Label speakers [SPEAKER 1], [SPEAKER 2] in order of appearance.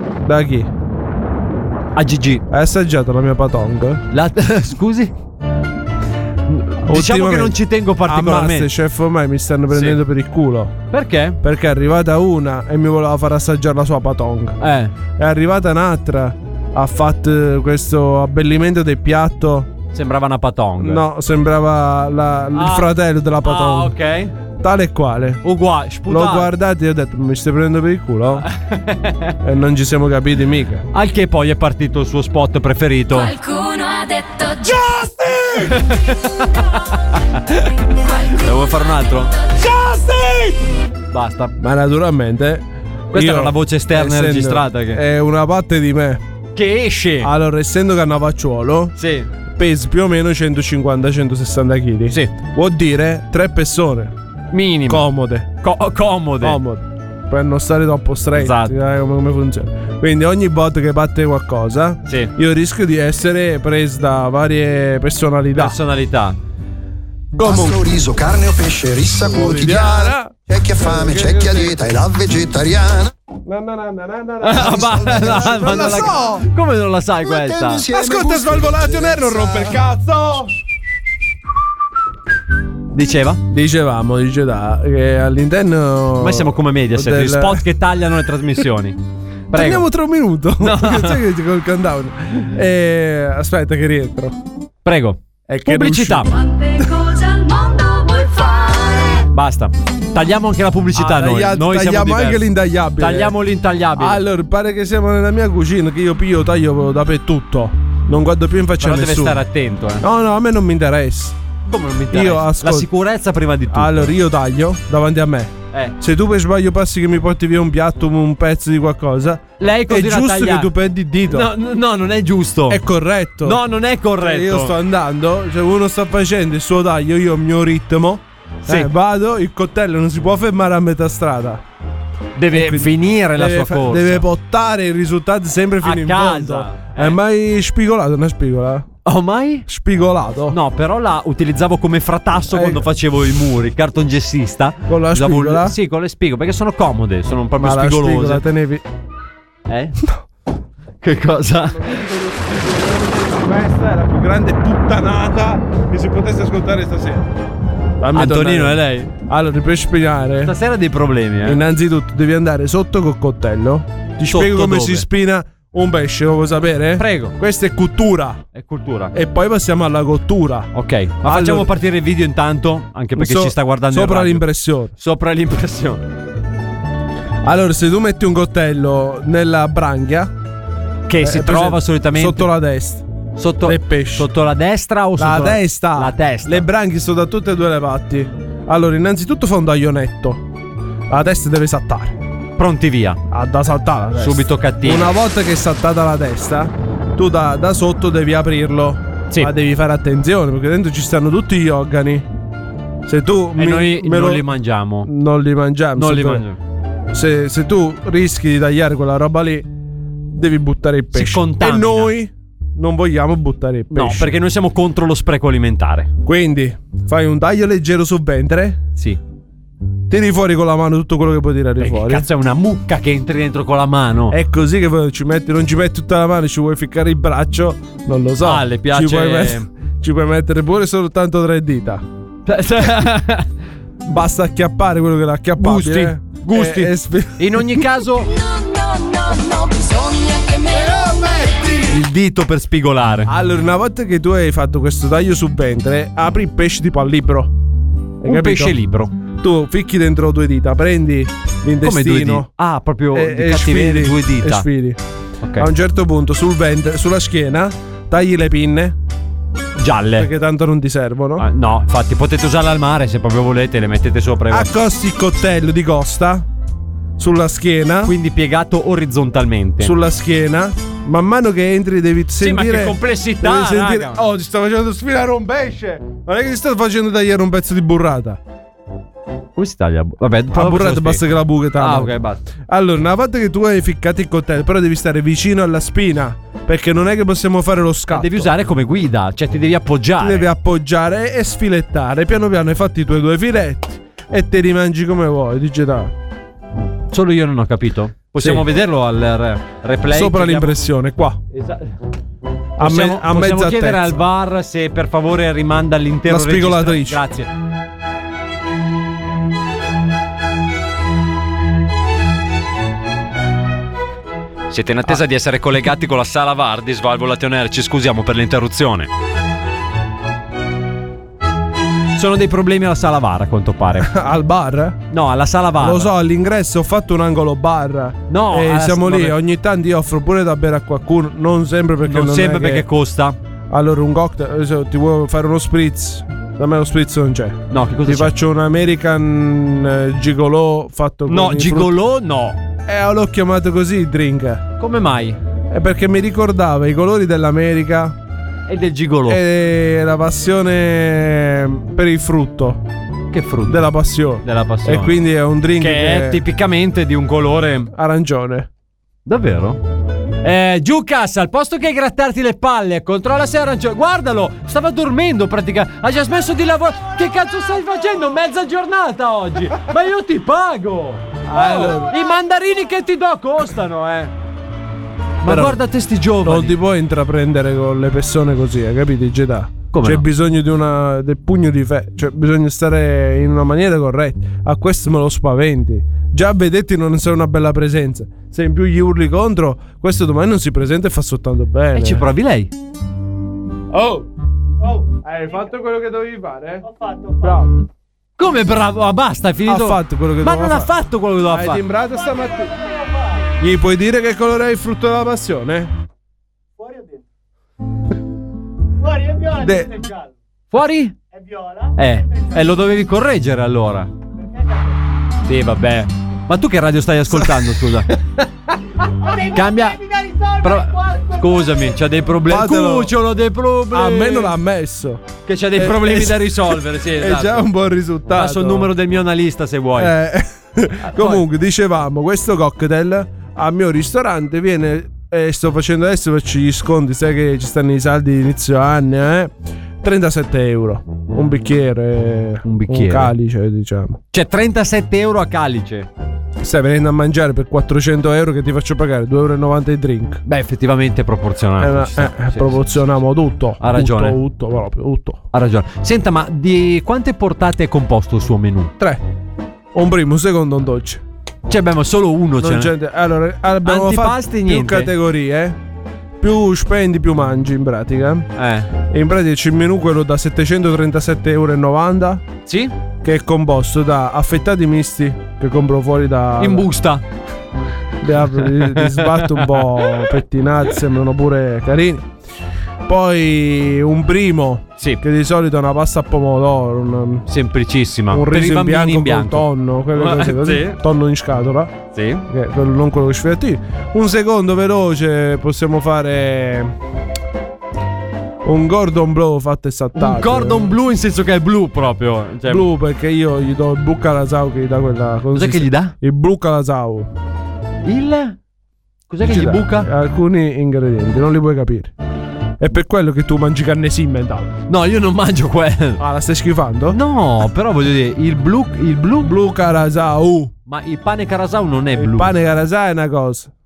[SPEAKER 1] Da chi?
[SPEAKER 2] A GG.
[SPEAKER 1] Hai assaggiato la mia patonga?
[SPEAKER 2] La... Scusi? Diciamo che non ci tengo particolarmente.
[SPEAKER 1] A chef ormai mi stanno prendendo per il culo.
[SPEAKER 2] Perché?
[SPEAKER 1] Perché è arrivata una e mi voleva far assaggiare la sua patonga.
[SPEAKER 2] Eh,
[SPEAKER 1] È arrivata un'altra, ha fatto eh, questo abbellimento del piatto.
[SPEAKER 2] sembrava una patonga.
[SPEAKER 1] No, sembrava la- il
[SPEAKER 2] Ah.
[SPEAKER 1] fratello della
[SPEAKER 2] Ah,
[SPEAKER 1] patonga.
[SPEAKER 2] ok.
[SPEAKER 1] Tale e quale.
[SPEAKER 2] Uguale,
[SPEAKER 1] L'ho
[SPEAKER 2] sputato.
[SPEAKER 1] guardato e ho detto, mi stai prendendo per il culo? e non ci siamo capiti mica.
[SPEAKER 2] Al che poi è partito il suo spot preferito.
[SPEAKER 3] Qualcuno ha ha detto
[SPEAKER 2] Devo fare un altro? Basta.
[SPEAKER 1] Ma naturalmente.
[SPEAKER 2] Questa era la voce esterna
[SPEAKER 1] essendo-
[SPEAKER 2] registrata che-
[SPEAKER 1] È una parte di me.
[SPEAKER 2] Che esce.
[SPEAKER 1] Allora, essendo cannavacciuolo,
[SPEAKER 2] Sì.
[SPEAKER 1] pesi più o meno 150-160 kg.
[SPEAKER 2] Sì.
[SPEAKER 1] Vuol dire tre persone
[SPEAKER 2] Minimo.
[SPEAKER 1] comode.
[SPEAKER 2] Co- oh, comode.
[SPEAKER 1] Comode. Per non stare troppo straight.
[SPEAKER 2] Esatto.
[SPEAKER 1] sai come, come funziona. Quindi ogni bot che batte qualcosa,
[SPEAKER 2] Sì.
[SPEAKER 1] io rischio di essere preso da varie personalità.
[SPEAKER 2] Personalità.
[SPEAKER 1] Comunque.
[SPEAKER 4] riso, carne o pesce, rissa quotidiana. C'è chi ha fame, c'è chi ha dieta e la vegetariana.
[SPEAKER 1] Na, na, na, na, na, na, na.
[SPEAKER 2] Ah, ma- ma- ma
[SPEAKER 1] Non la so!
[SPEAKER 2] Come non la sai questa?
[SPEAKER 1] Ascolta, svalvolati on air, non rompe il cazzo!
[SPEAKER 2] Diceva?
[SPEAKER 1] Dicevamo, dice da, che all'interno.
[SPEAKER 2] Noi siamo come Mediaset,
[SPEAKER 1] del-
[SPEAKER 2] gli spot che tagliano le trasmissioni. Prego.
[SPEAKER 1] Torniamo tra un minuto. Sai che col countdown. Eh, aspetta, che rientro.
[SPEAKER 2] Prego.
[SPEAKER 1] È che
[SPEAKER 2] Pubblicità.
[SPEAKER 1] non
[SPEAKER 3] Quante cose al mondo vuoi fare?
[SPEAKER 2] Basta. Tagliamo anche la pubblicità
[SPEAKER 1] Ah,
[SPEAKER 2] noi.
[SPEAKER 1] taglia-
[SPEAKER 2] Noi siamo
[SPEAKER 1] tagliamo
[SPEAKER 2] diversi.
[SPEAKER 1] anche l'intagliabile.
[SPEAKER 2] Tagliamo l'intagliabile.
[SPEAKER 1] Allora, pare che siamo nella mia cucina, che io pio, taglio dappertutto. Non guardo più in faccia
[SPEAKER 2] Però
[SPEAKER 1] a
[SPEAKER 2] deve
[SPEAKER 1] nessuno.
[SPEAKER 2] stare attento, eh.
[SPEAKER 1] No, no, a me non mi interessa.
[SPEAKER 2] Come non mi
[SPEAKER 1] Io
[SPEAKER 2] La
[SPEAKER 1] ascolto.
[SPEAKER 2] sicurezza prima di tutto.
[SPEAKER 1] Allora, io taglio davanti a me.
[SPEAKER 2] Eh.
[SPEAKER 1] Se tu per sbaglio passi che mi porti via un piatto, un pezzo di qualcosa,
[SPEAKER 2] Lei
[SPEAKER 1] è
[SPEAKER 2] continua a
[SPEAKER 1] giusto che
[SPEAKER 2] tagliare.
[SPEAKER 1] tu perdi il dito.
[SPEAKER 2] No, no, no, non è giusto.
[SPEAKER 1] È corretto. Eh, Cioè,
[SPEAKER 2] No, Oh. non è corretto.
[SPEAKER 1] Io sto andando, cioè uno sta facendo il suo taglio, io ho il mio ritmo.
[SPEAKER 2] Sì.
[SPEAKER 1] Eh, vado, il coltello non si può fermare a metà strada.
[SPEAKER 2] Deve
[SPEAKER 1] Quindi
[SPEAKER 2] finire la
[SPEAKER 1] deve
[SPEAKER 2] sua
[SPEAKER 1] fa-
[SPEAKER 2] corsa.
[SPEAKER 1] Deve portare il risultato sempre fino
[SPEAKER 2] A
[SPEAKER 1] in
[SPEAKER 2] casa.
[SPEAKER 1] fondo.
[SPEAKER 2] Eh.
[SPEAKER 1] È mai spigolato? Non è spigola?
[SPEAKER 2] Oh, mai?
[SPEAKER 1] Spigolato?
[SPEAKER 2] No, però la utilizzavo come fratasso
[SPEAKER 1] Eh.
[SPEAKER 2] quando facevo i muri, cartongessista.
[SPEAKER 1] Con la
[SPEAKER 2] Usavo il-
[SPEAKER 1] spigola?
[SPEAKER 2] Sì, con le spigole, perché sono comode, sono proprio
[SPEAKER 1] Ma la
[SPEAKER 2] spigolose.
[SPEAKER 1] spigola tenevi.
[SPEAKER 2] Eh? che cosa?
[SPEAKER 1] Questa è la più grande puttanata che si potesse ascoltare stasera.
[SPEAKER 2] Antonino è lei.
[SPEAKER 1] Allora, per spinare.
[SPEAKER 2] Stasera dei problemi, eh.
[SPEAKER 1] Innanzitutto devi andare sotto col coltello. Ti
[SPEAKER 2] Sotto
[SPEAKER 1] spiego come
[SPEAKER 2] dove?
[SPEAKER 1] si spina un pesce, lo vuoi sapere?
[SPEAKER 2] Prego.
[SPEAKER 1] Questa è cottura.
[SPEAKER 2] È cultura.
[SPEAKER 1] E poi passiamo alla cottura.
[SPEAKER 2] Ok, ma facciamo partire il video intanto, anche perché
[SPEAKER 1] So-
[SPEAKER 2] ci sta guardando il
[SPEAKER 1] Sopra
[SPEAKER 2] radio.
[SPEAKER 1] l'impressione.
[SPEAKER 2] Sopra l'impressione.
[SPEAKER 1] Allora, se tu metti un coltello nella branchia,
[SPEAKER 2] Che
[SPEAKER 1] eh,
[SPEAKER 2] si
[SPEAKER 1] è
[SPEAKER 2] trova
[SPEAKER 1] presente
[SPEAKER 2] solitamente
[SPEAKER 1] sotto la destra.
[SPEAKER 2] sotto,
[SPEAKER 1] del pesce.
[SPEAKER 2] sotto la destra o
[SPEAKER 1] La
[SPEAKER 2] sotto
[SPEAKER 1] testa.
[SPEAKER 2] La testa.
[SPEAKER 1] Le branchie sono da tutte e due le parti. Allora, innanzitutto fa un taglionetto. La testa deve saltare.
[SPEAKER 2] Pronti via.
[SPEAKER 1] Ha da saltare. la testa.
[SPEAKER 2] Subito cattivi.
[SPEAKER 1] Una volta che è saltata la testa, tu da, da sotto devi aprirlo.
[SPEAKER 2] Sì.
[SPEAKER 1] Ma devi fare attenzione perché dentro ci stanno tutti gli organi. Se tu
[SPEAKER 2] E
[SPEAKER 1] mi-
[SPEAKER 2] noi
[SPEAKER 1] me
[SPEAKER 2] non
[SPEAKER 1] lo- Mm,
[SPEAKER 2] li mangiamo.
[SPEAKER 1] non li mangiamo.
[SPEAKER 2] non
[SPEAKER 1] se
[SPEAKER 2] li
[SPEAKER 1] tu-
[SPEAKER 2] mangiamo.
[SPEAKER 1] Se, se tu rischi di tagliare quella roba lì, devi buttare il pesce.
[SPEAKER 2] contamina.
[SPEAKER 1] E noi non vogliamo buttare il pesce.
[SPEAKER 2] No, perché noi siamo contro lo spreco alimentare.
[SPEAKER 1] Quindi fai un taglio leggero sul ventre,
[SPEAKER 2] Sì.
[SPEAKER 1] tiri fuori con la mano tutto quello che puoi tirare
[SPEAKER 2] Perché
[SPEAKER 1] fuori.
[SPEAKER 2] Eh, cazzo è una mucca che entri dentro con la mano?
[SPEAKER 1] È così che poi ci metti, non ci metti tutta la mano, ci vuoi ficcare il braccio, non lo so.
[SPEAKER 2] Ah, le piace-
[SPEAKER 1] Ci puoi, met- ci puoi mettere pure soltanto tre dita. Basta acchiappare quello che l'ha acchiappato.
[SPEAKER 2] gusti,
[SPEAKER 1] eh.
[SPEAKER 2] gusti.
[SPEAKER 1] E- e spe-
[SPEAKER 2] In ogni caso, il dito per spigolare.
[SPEAKER 1] Allora, una volta che tu hai fatto questo taglio sul ventre, apri il pesce tipo al libro. Hai
[SPEAKER 2] un
[SPEAKER 1] capito?
[SPEAKER 2] pesce libro.
[SPEAKER 1] Tu ficchi dentro due dita, prendi l'intestino.
[SPEAKER 2] Come due dita? Ah, proprio di cattiveria, due dita.
[SPEAKER 1] E sfili.
[SPEAKER 2] Ok.
[SPEAKER 1] A un certo punto sul ventre, sulla schiena, tagli le pinne
[SPEAKER 2] Eh. Gialle.
[SPEAKER 1] perché tanto non ti servono.
[SPEAKER 2] Ah, no, infatti potete usarle al mare se proprio volete, le mettete sopra. e Eh, va.
[SPEAKER 1] Accosti il coltello di costa sulla schiena,
[SPEAKER 2] Quindi piegato orizzontalmente.
[SPEAKER 1] sulla schiena. Man mano che entri devi sentire
[SPEAKER 2] ma che complessità,
[SPEAKER 1] devi sentire-
[SPEAKER 2] raga.
[SPEAKER 1] Oh, ti sto facendo sfilare un pesce. Non è che ti sto facendo tagliare un pezzo di burrata.
[SPEAKER 2] Come si taglia? Vabbè,
[SPEAKER 1] La
[SPEAKER 2] proprio
[SPEAKER 1] Ah, burrata basta che la buca tanto. Esatto.
[SPEAKER 2] Ah, ok, basta.
[SPEAKER 1] Allora, una volta che tu hai ficcato il coltello, però devi stare vicino alla spina. Perché non è che possiamo fare lo scatto.
[SPEAKER 2] Devi usare come guida, cioè ti devi
[SPEAKER 1] Ti
[SPEAKER 2] appoggiare.
[SPEAKER 1] devi appoggiare e sfilettare. Piano piano hai fatto i tuoi due filetti. E te li mangi come vuoi, digitale.
[SPEAKER 2] Solo io non ho capito. Possiamo
[SPEAKER 1] Sì.
[SPEAKER 2] vederlo al re- replay.
[SPEAKER 1] Sopra
[SPEAKER 2] Chiediamo-
[SPEAKER 1] l'impressione, qua.
[SPEAKER 2] Esatto.
[SPEAKER 1] A,
[SPEAKER 2] possiamo,
[SPEAKER 1] me- a
[SPEAKER 2] possiamo
[SPEAKER 1] mezza
[SPEAKER 2] chiedere
[SPEAKER 1] testa.
[SPEAKER 2] al VAR se per favore rimanda l'intero
[SPEAKER 1] La spigolatrice.
[SPEAKER 2] registra- Grazie. Siete in
[SPEAKER 1] Ah.
[SPEAKER 2] attesa di essere collegati con la sala VAR di Svalvolationer, ci scusiamo per l'interruzione. Sono dei problemi alla sala VAR a quanto pare.
[SPEAKER 1] Al bar? eh?
[SPEAKER 2] Ah, No, alla sala VAR.
[SPEAKER 1] Lo so, all'ingresso ho fatto un angolo bar.
[SPEAKER 2] No,
[SPEAKER 1] e
[SPEAKER 2] alla-
[SPEAKER 1] siamo lì.
[SPEAKER 2] vabbè.
[SPEAKER 1] Ogni tanto io offro pure da bere a qualcuno. Non sempre perché
[SPEAKER 2] Non,
[SPEAKER 1] non è
[SPEAKER 2] sempre
[SPEAKER 1] che-
[SPEAKER 2] perché costa.
[SPEAKER 1] Allora, un cocktail. eh, se Ti vuoi fare uno spritz? Da me lo spritz non c'è.
[SPEAKER 2] No, che cosa
[SPEAKER 1] Ti
[SPEAKER 2] c'è?
[SPEAKER 1] faccio un American eh, gigolò fatto con
[SPEAKER 2] No,
[SPEAKER 1] i
[SPEAKER 2] gigolò no.
[SPEAKER 1] frutti- Eh, l'ho chiamato così il drink.
[SPEAKER 2] Come mai?
[SPEAKER 1] È perché mi ricordava i colori dell'America
[SPEAKER 2] È del gigolò.
[SPEAKER 1] e la passione per il frutto
[SPEAKER 2] Che frutto?
[SPEAKER 1] della passione.
[SPEAKER 2] Della passione.
[SPEAKER 1] E quindi è un drink
[SPEAKER 2] che,
[SPEAKER 1] che
[SPEAKER 2] è tipicamente di un colore
[SPEAKER 1] arancione.
[SPEAKER 2] davvero eh, Giucas, al posto che grattarti le palle, controlla se è arancione. Guardalo, stava dormendo praticamente. Ha già smesso di lavorare. Che cazzo stai facendo? Mezza giornata oggi. Ma io ti pago. Oh,
[SPEAKER 1] Allora.
[SPEAKER 2] I mandarini che ti do costano, eh. Ma
[SPEAKER 1] Però-
[SPEAKER 2] guarda te sti
[SPEAKER 1] Non
[SPEAKER 2] giovani.
[SPEAKER 1] ti puoi intraprendere con le persone così, hai capito? I Jedi.
[SPEAKER 2] Come
[SPEAKER 1] C'è
[SPEAKER 2] no?
[SPEAKER 1] bisogno di una, del pugno di fe. Cioè, bisogna stare in una maniera corretta. A questo me lo spaventi. Già vedetti non sei una bella presenza. Se in più gli urli contro, questo domani non si presenta e fa soltanto bene.
[SPEAKER 2] E Eh, ci provi lei.
[SPEAKER 1] Oh!
[SPEAKER 5] Oh,
[SPEAKER 1] Hai fatto quello che dovevi fare? eh?
[SPEAKER 5] ho fatto, ho fatto.
[SPEAKER 1] Bravo.
[SPEAKER 2] Come bravo? Ah, basta, è finito.
[SPEAKER 1] Ha fatto quello che
[SPEAKER 2] Ma
[SPEAKER 1] doveva
[SPEAKER 2] non ha
[SPEAKER 1] fare.
[SPEAKER 2] fatto quello che doveva
[SPEAKER 1] Hai
[SPEAKER 2] fare.
[SPEAKER 1] timbrato stamattina. Gli puoi dire che colore è il frutto della passione?
[SPEAKER 5] Fuori o dentro? Fuori è viola,
[SPEAKER 1] De-
[SPEAKER 5] dentro è giallo.
[SPEAKER 2] Fuori?
[SPEAKER 5] È viola.
[SPEAKER 2] Eh, eh, lo dovevi correggere allora. Sì, vabbè. Ma tu che radio stai ascoltando, scusa? Cambia. Però- scusami, c'ha dei problemi.
[SPEAKER 1] Fatelo.
[SPEAKER 2] Cucciolo dei
[SPEAKER 1] A
[SPEAKER 2] problemi.
[SPEAKER 1] me non l'ha messo.
[SPEAKER 2] Che c'ha dei
[SPEAKER 1] Eh,
[SPEAKER 2] problemi
[SPEAKER 1] eh,
[SPEAKER 2] da risolvere, sì.
[SPEAKER 1] È
[SPEAKER 2] esatto.
[SPEAKER 1] già un buon risultato.
[SPEAKER 2] Passo il numero del mio analista se vuoi.
[SPEAKER 1] Eh, Comunque, dicevamo, questo cocktail al mio ristorante viene. E sto facendo adesso faccio gli sconti, sai che ci stanno i saldi di inizio anno, eh? 37 euro. Un bicchiere. eh,
[SPEAKER 2] Un bicchiere.
[SPEAKER 1] calice, diciamo.
[SPEAKER 2] Cioè, 37 euro a calice.
[SPEAKER 1] Stai venendo a mangiare per 400 euro che ti faccio pagare 2,90 euro di drink.
[SPEAKER 2] Beh, effettivamente è
[SPEAKER 1] Eh,
[SPEAKER 2] proporzionale.
[SPEAKER 1] ma-
[SPEAKER 2] Ah, ci sta,
[SPEAKER 1] eh,
[SPEAKER 2] sì, sì.
[SPEAKER 1] proporzioniamo tutto.
[SPEAKER 2] Ha ragione.
[SPEAKER 1] Tutto, tutto, proprio, tutto.
[SPEAKER 2] Ha ragione. Senta, ma di quante portate è composto il suo menù?
[SPEAKER 1] 3. Un primo, un secondo, un dolce.
[SPEAKER 2] Cioè, abbiamo solo uno.
[SPEAKER 1] Non
[SPEAKER 2] Cioè,
[SPEAKER 1] c'è- allora, abbiamo
[SPEAKER 2] Antipasti,
[SPEAKER 1] fatto
[SPEAKER 2] niente.
[SPEAKER 1] più categorie. eh. Più spendi, più mangi in pratica.
[SPEAKER 2] Eh.
[SPEAKER 1] E in pratica c'è il menù quello da 737,90 euro.
[SPEAKER 2] Sì?
[SPEAKER 1] Che è composto da affettati misti che compro fuori da.
[SPEAKER 2] In busta.
[SPEAKER 1] Li apro, li, li sbatto un po' pettinati, sembrano pure carini. Poi un primo,
[SPEAKER 2] Sì.
[SPEAKER 1] che di solito è una pasta a pomodoro, un,
[SPEAKER 2] Semplicissima.
[SPEAKER 1] un
[SPEAKER 2] per i
[SPEAKER 1] riso in bianco,
[SPEAKER 2] bambini in
[SPEAKER 1] con
[SPEAKER 2] bianco.
[SPEAKER 1] tonno, quelle cose così,
[SPEAKER 2] Sì.
[SPEAKER 1] tonno in scatola.
[SPEAKER 2] Sì.
[SPEAKER 1] Che è quello- Eh, non quello che ci fai a te. Un secondo veloce, possiamo fare. Un Gordon Blow fatto e saltato.
[SPEAKER 2] Un cordon blu in senso che è blu proprio. Cioè,
[SPEAKER 1] Blu perché io gli do il blu calasau che gli dà quella.
[SPEAKER 2] Cos'è che gli dà?
[SPEAKER 1] Il blu calasau.
[SPEAKER 2] Il. Cos'è che
[SPEAKER 1] Ci
[SPEAKER 2] gli
[SPEAKER 1] dà
[SPEAKER 2] buca?
[SPEAKER 1] Alcuni ingredienti, non li puoi capire. È per quello che tu mangi carne sim mentale.
[SPEAKER 2] No, io non mangio quello.
[SPEAKER 1] Ah, la stai schifando?
[SPEAKER 2] No, però voglio dire, il blu. Il blu.
[SPEAKER 1] Blu calasau.
[SPEAKER 2] Ma il pane carasau non è
[SPEAKER 1] Il
[SPEAKER 2] blu.
[SPEAKER 1] pane calasau è una cosa.